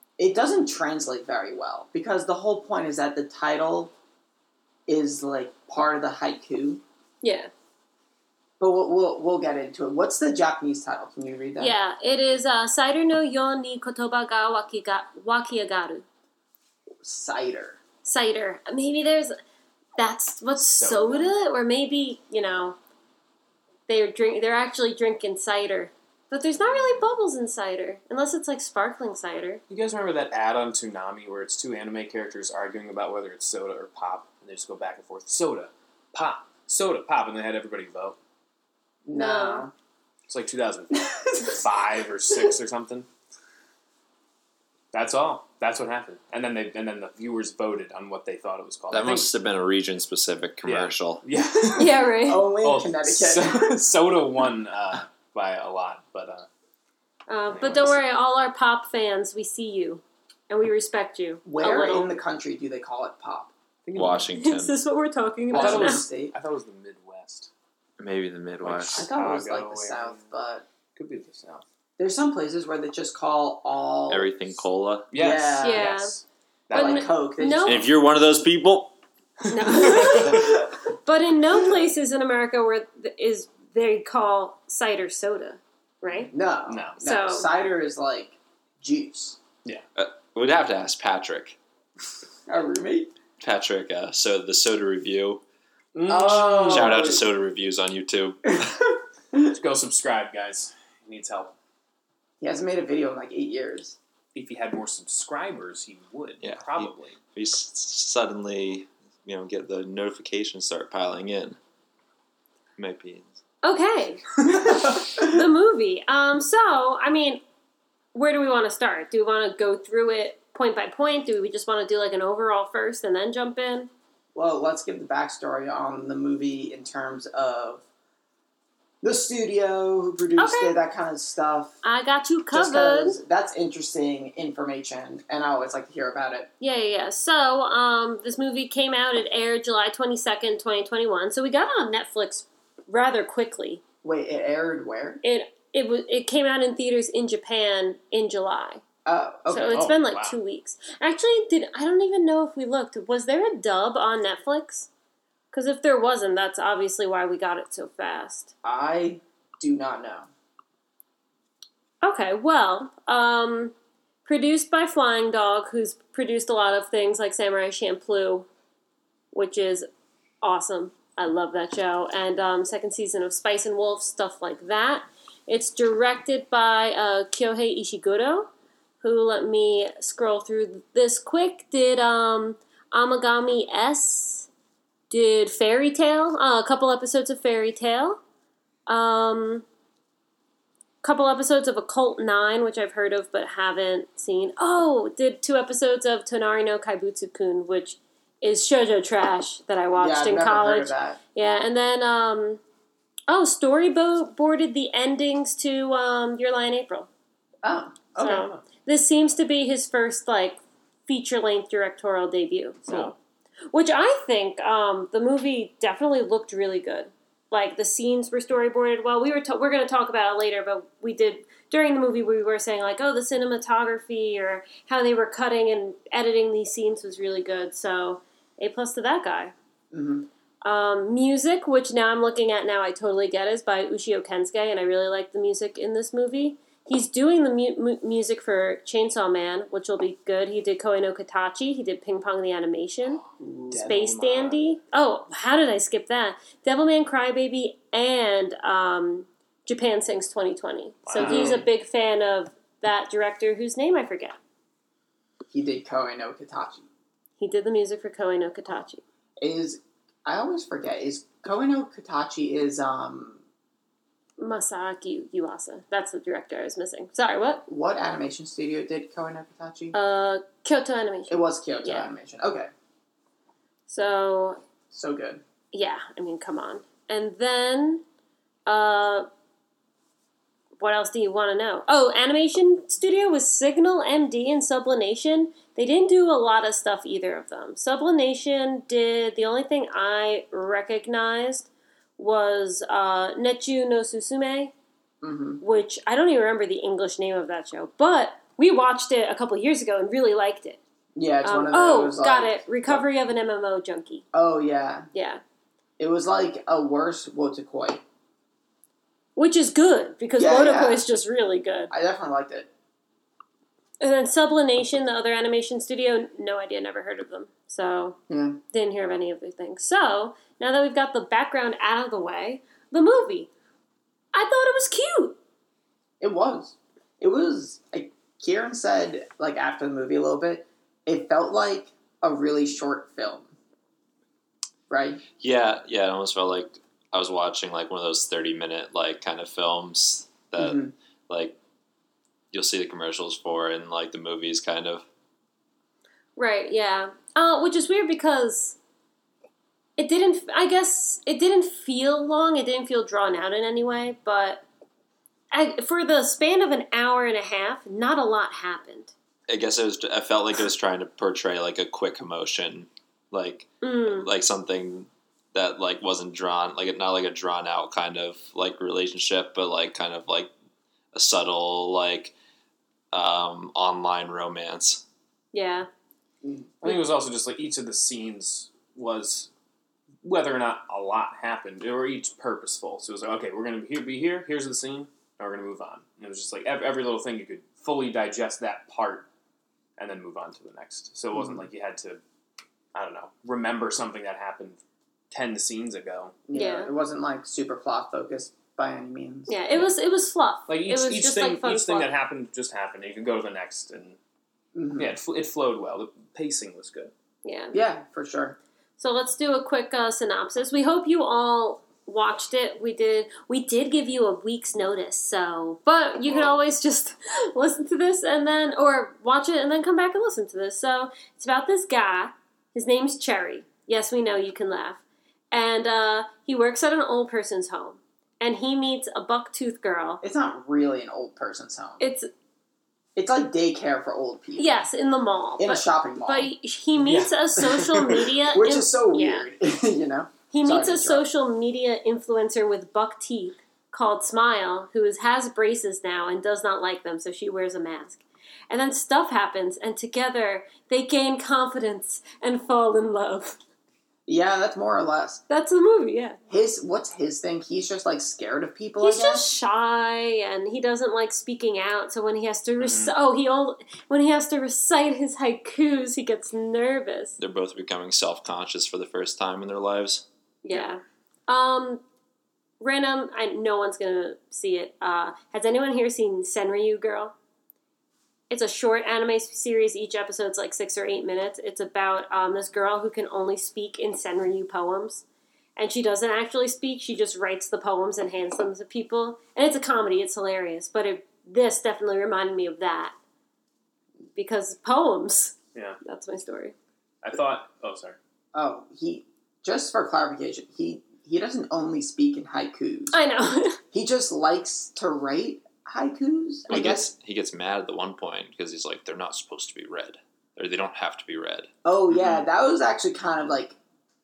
It doesn't translate very well because the whole point is that the title is like part of the haiku. Yeah, But we'll we'll, we'll get into it. What's the Japanese title? Can you read that? yeah. It is uh, cider no yon ni kotoba ga wakiga- wakiagaru. Cider. Cider. Maybe there's that's what's soda. Soda. or maybe you know they're drink they're actually drinking cider, but there's not really bubbles in cider unless it's like sparkling cider. You guys remember that ad on Toonami where it's two anime characters arguing about whether it's soda or pop, and they just go back and forth, soda, pop, soda, pop, and they had everybody vote. No. It's like 2005 or six or something. That's all. That's what happened. And then they and then the viewers voted on what they thought it was called. I That think- must have been a region specific commercial. yeah. Yeah, right. Only Oh, in Connecticut. so- soda won uh, by a lot, but uh, Uh, but don't worry, all our pop fans, we see you and we respect you. a Where little. in the country do they call it pop? I think it was- Washington, Is this what we're talking I about? thought now? it Washington was- State. I thought it was the Midwest. maybe the I Midwest. thought it was like Chicago the area. South, but Could be the South. there's some places where they just call all Everything cola. Yes. Yeah. Yes. But Not like n- Coke. They no. And if you're one of those people, No. just- but in no places in America where th- is they call cider soda, right? no, No. So- cider is like juice. we'd have to ask Patrick. Our roommate. Patrick, uh, so the Soda Review. Oh, Mm. Shout out to Soda Reviews on YouTube. Just go subscribe, guys. He needs help. he hasn't made a video in like eight years. If he had more subscribers, he would Yeah, he- probably. We s- suddenly, you know, get the notifications start piling in. Might be Okay, the movie. Um, so I mean, where do we want to start? Do we want to go through it point by point? Do we just want to do like an overall first and then jump in? Well, let's give the backstory on the movie in terms of the studio who produced Okay. it, that kind of stuff. I got you Just covered. 'cause that's interesting information, and I always like to hear about it. Yeah, yeah. yeah. So, um, this movie came out. It aired July twenty second, twenty twenty one. So we got it on Netflix rather quickly. Wait, it aired where? It it was it came out in theaters in Japan in July. Uh, okay. so it's Oh, been like wow. two weeks. Actually, did I don't even know if we looked. Was there a dub on Netflix? Because if there wasn't, that's obviously why we got it so fast. I do not know. Okay, well, um, produced by Flying Dog, who's produced a lot of things like Samurai Champloo, which is awesome. I love that show. And um, second season of Spice and Wolf, stuff like that. It's directed by uh, Kyohei Ishiguro, who, let me scroll through this quick, did um, Amagami S, did Fairy Tale, uh, a couple episodes of Fairy Tale. Um, couple episodes of Occult Nine, which I've heard of but haven't seen. Oh, did two episodes of Tonari no Kaibutsu Kun, which is shoujo trash that I yeah, watched I've in never college. heard of that. Yeah, and then um, oh, Storyboat boarded the endings to um, Your Lie in April. Oh, okay. So this seems to be his first like feature length directorial debut. So, which I think um, the movie definitely looked really good. Like the scenes were storyboarded well. We were ta- we're going to talk about it later, but we did during the movie we were saying like, oh, the cinematography or how they were cutting and editing these scenes was really good. So a plus to that guy. Mhm. Um, music, which now I'm looking at now, I totally get is by Ushio Kensuke, and I really like the music in this movie. He's doing the mu- mu- music for Chainsaw Man, which will be good. He did Koe no Katachi. He did Ping Pong the Animation, Space Devilman. Dandy. Oh, how did I skip that? Devilman Crybaby and um, Japan Sings 2020. So Wow. he's a big fan of that director whose name I forget. He did Koe no Katachi. He did the music for Koe no Katachi. Is I always forget. Is Koe no Katachi is um Masaaki Yuasa. That's the director I was missing. Sorry, what? what animation studio did Koe no Katachi? Uh, Kyoto Animation. it was Kyoto yeah. Animation. Okay, So so good. yeah, I mean, come on. And then, uh, what else do you want to know? Oh, animation studio was Signal MD and Sublination. They didn't do a lot of stuff either of them. Sublination did the only thing I recognized was uh, Nechu no Susume, hmm which I don't even remember the English name of that show, but we watched it a couple years ago and really liked it. Yeah, it's Um, one of oh, those. got like- it. Recovery of an MMO junkie. Oh yeah, Yeah. it was like a worse Wotakoi. Which is good because Yeah, Wodoko yeah. is just really good. I definitely liked it. And then Sublination, the other animation studio, no idea, never heard of them. So Yeah. didn't hear of any of their things. So now that we've got the background out of the way, the movie. I thought it was cute. It was. It was. Like, Kieran said, like after the movie a little bit, it felt like a really short film. Right. Yeah, yeah, it almost felt like I was watching like one of those thirty minute like kind of films that Mhm. like you'll see the commercials for and like the movies kind of. Right, yeah. Uh, which is weird because it didn't, I guess, it didn't feel long. It didn't feel drawn out in any way, but I, for the span of an hour and a half, not a lot happened. I guess it was. I felt like it was trying to portray like a quick emotion, like Mm. like something that like wasn't drawn, like not like a drawn out kind of like relationship, but like kind of like a subtle like um, online romance. Yeah. I think it was also just like each of the scenes was whether or not a lot happened, they were each purposeful. So it was like, okay, we're gonna be here, be here. Here's the scene, and we're gonna move on. And it was just like ev- every little thing you could fully digest that part, and then move on to the next. So it wasn't Hmm. like you had to, I don't know, remember something that happened ten scenes ago. Yeah. It wasn't like super plot focused by any means. Yeah, it was it was fluff. Like each, it was each just thing, like fun each thing fluff. that happened just happened. You can go to the next, and Mhm. yeah, Hmm. it, fl- it flowed well. The pacing was good. yeah. Yeah, for sure. So let's do a quick uh, synopsis. We hope you all watched it. We did. We did give you a week's notice. So, but you can Wow. always just listen to this and then, or watch it and then come back and listen to this. So it's about this guy. His name's Cherry. Yes, we know you can laugh. And uh, he works at an old person's home. and he meets a bucktooth girl. It's not really an old person's home. It's it's like daycare for old people. yes, in the mall. In but, a shopping mall. but he meets a social media Which in- is so yeah. weird, you know? He Sorry meets to a interrupt. social media influencer with buck teeth called Smile, who is, has braces now and does not like them, so she wears a mask. And then stuff happens, and together they gain confidence and fall in love. Yeah, that's more or less. That's the movie, yeah. His what's his thing? He's just like scared of people. He's I guess? just shy and he doesn't like speaking out, so when he has to rec- oh he all when he has to recite his haikus, he gets nervous. They're both becoming self conscious for the first time in their lives. Yeah. Um, random. I no one's gonna see it. Uh, has anyone here seen Senryu Girl? It's a short anime series. Each episode's like six or eight minutes. It's about um, this girl who can only speak in Senryu poems, and she doesn't actually speak. She just writes the poems and hands them to people. And it's a comedy. It's hilarious. But it, this definitely reminded me of that because poems. Yeah. That's my story. I thought. Oh, sorry. Oh, he just for clarification, he he doesn't only speak in haikus. I know. He just likes to write haikus. I He guess. gets he gets mad at the one point because he's like, they're not supposed to be read, or they don't have to be read. Oh Mm-hmm. yeah, that was actually kind of like